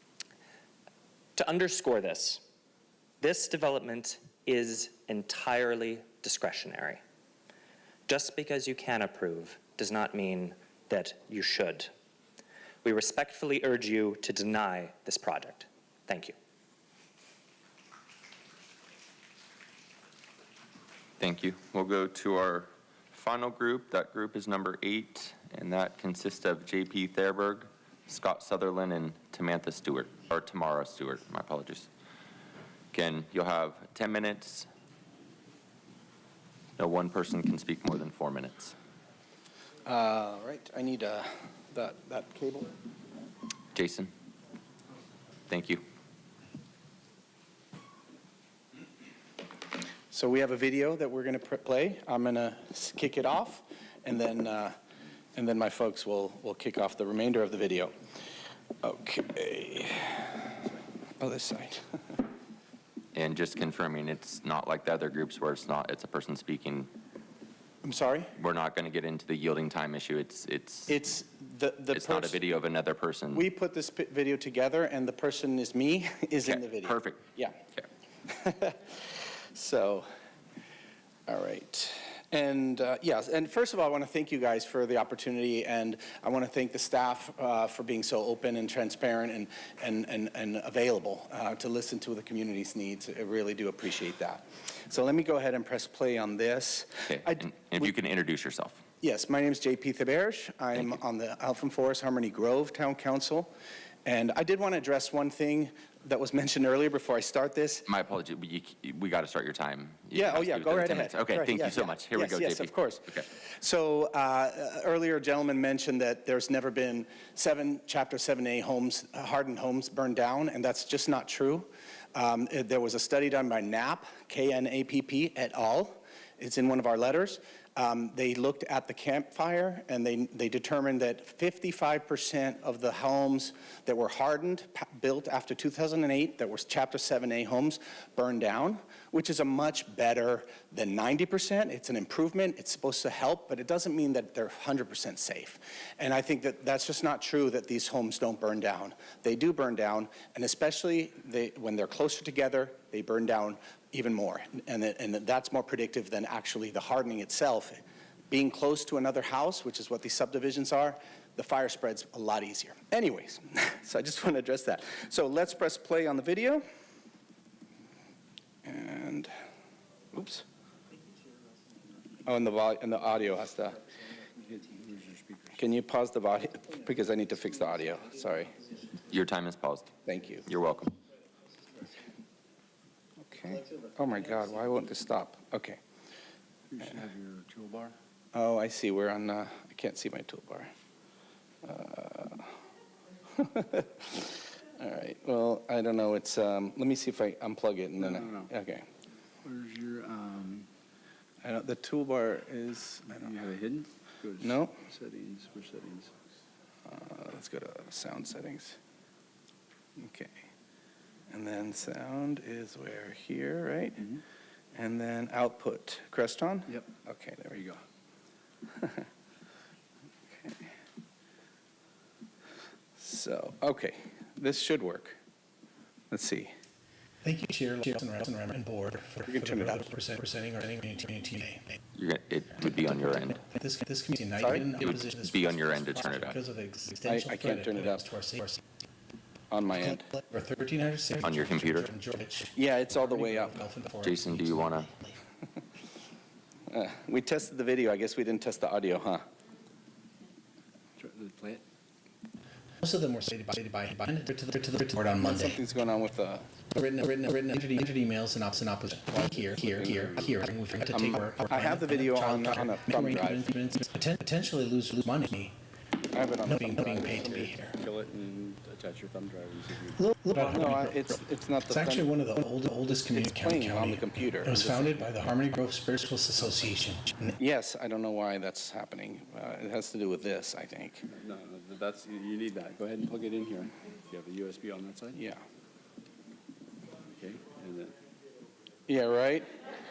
To underscore this, this development is entirely discretionary. Just because you can approve does not mean that you should. We respectfully urge you to deny this project. Thank you. Thank you. We'll go to our final group. That group is number eight, and that consists of JP Therberg, Scott Sutherland, and Tamantha Stewart, or Tamara Stewart, my apologies. Again, you'll have 10 minutes. No one person can speak more than four minutes. All right, I need uh, that, that cable. Jason? Thank you. So we have a video that we're going to play. I'm going to kick it off, and then, uh, and then my folks will, will kick off the remainder of the video. Okay. Oh, this side. And just confirming, it's not like the other groups where it's not, it's a person speaking. I'm sorry? We're not going to get into the yielding time issue. It's, it's, It's the, the. it's not a pers- video of another person. We put this pi- video together, and the person is me, is in Okay, the video. Perfect. Yeah. Okay. So, all right. And uh, yes, and first of all, I want to thank you guys for the opportunity, and I want to thank the staff uh, for being so open and transparent and, and, and, and available uh, to listen to the community's needs. I really do appreciate that. So let me go ahead and press play on this. Okay, I- and and if we- you can introduce yourself. Yes, my name is JP Thaberge. I'm Thank on the Alphen Forest Harmony Grove Town Council. And I did want to address one thing that was mentioned earlier before I start this. My apology, but you, c- we got to start your time. You Yeah, have oh to yeah, do it go within right 10 ahead. minutes. Okay, Go right- thank yeah, you so yeah. much. Here we Yes, go, JP. Yes, of course. Okay. So uh, earlier, a gentleman mentioned that there's never been seven, Chapter 7A homes, uh, hardened homes burned down, and that's just not true. Um, it- There was a study done by KNAPP, K-N-A-P-P et al. It's in one of our letters. Um, They looked at the campfire, and they they determined that 55% of the homes that were hardened, pa- built after 2008, that were Chapter 7A homes, burned down, which is a much better than 90%. It's an improvement. It's supposed to help, but it doesn't mean that they're 100% safe. And I think that that's just not true that these homes don't burn down. They do burn down, and especially they, when they're closer together, they burn down even more. And, that- and that's more predictive than actually the hardening itself. Being close to another house, which is what these subdivisions are, the fire spreads a lot easier. Anyways, so I just want to address that. So let's press play on the video. And, oops. Oh, and the vol, and the audio has to. Can you pause the volume, because I need to fix the audio, sorry, Your time is paused. thank you. You're welcome. Okay, oh my God, why won't this stop? Okay, You should have your toolbar. oh, I see, we're on, uh, I can't see my toolbar. Uh, All right, well, I don't know, it's, um, let me see if I unplug it and then, No, no, I- okay. Where's your, um, I don't, the toolbar is, I do don't you know, have it hidden? Go to No. Settings, which settings? Uh, let's go to sound settings. Okay. And then sound is where here, right? Mm-hmm. Mhm. And then output, Creston? Yep. Okay, there There we you go. go. So, okay, this should work. Let's see. Thank you, Chair Larson Remmer and Board for for You can turn the it role up. of present- presenting our community today. You're, gonna- it would be on your end. This, this community Sorry? united in It would opposition to this. be on your end to turn it up. Because of the existential I threat can't turn it it up. poses to our safety. On my end. Over 1,300 On your computer? from George- Yeah, it's all the way up. Gulf and Forest. Jason, do you want to? We tested the video, I guess we didn't test the audio, huh? Try to play it. Most of them were stated by, stated by, by, to the, to the- to the board on Monday. Something's going on with the, Written, written, written, entered, entered emails and opposite, opposite. Here, here, here, here. and We've got to take Um, our. I have the video on- child- on a thumb Maybe drive. poten- Potentially lose, lose money, I have it on the not being, thumb not being drive. paid to be here. Kill it and attach your thumb drive and see if you. No, No, I- it's, it's not the It's actually thumb. one of the old, oldest community It's playing county. on the computer. It was I'm just- founded by the Harmony Grove Spiritualist Association. And Yes, I don't know why that's happening. Uh, It has to do with this, I think. No, no, th- that's, you you need that. Go ahead and plug it in here. You have the USB on that side? Yeah. Okay, and then. Yeah, right?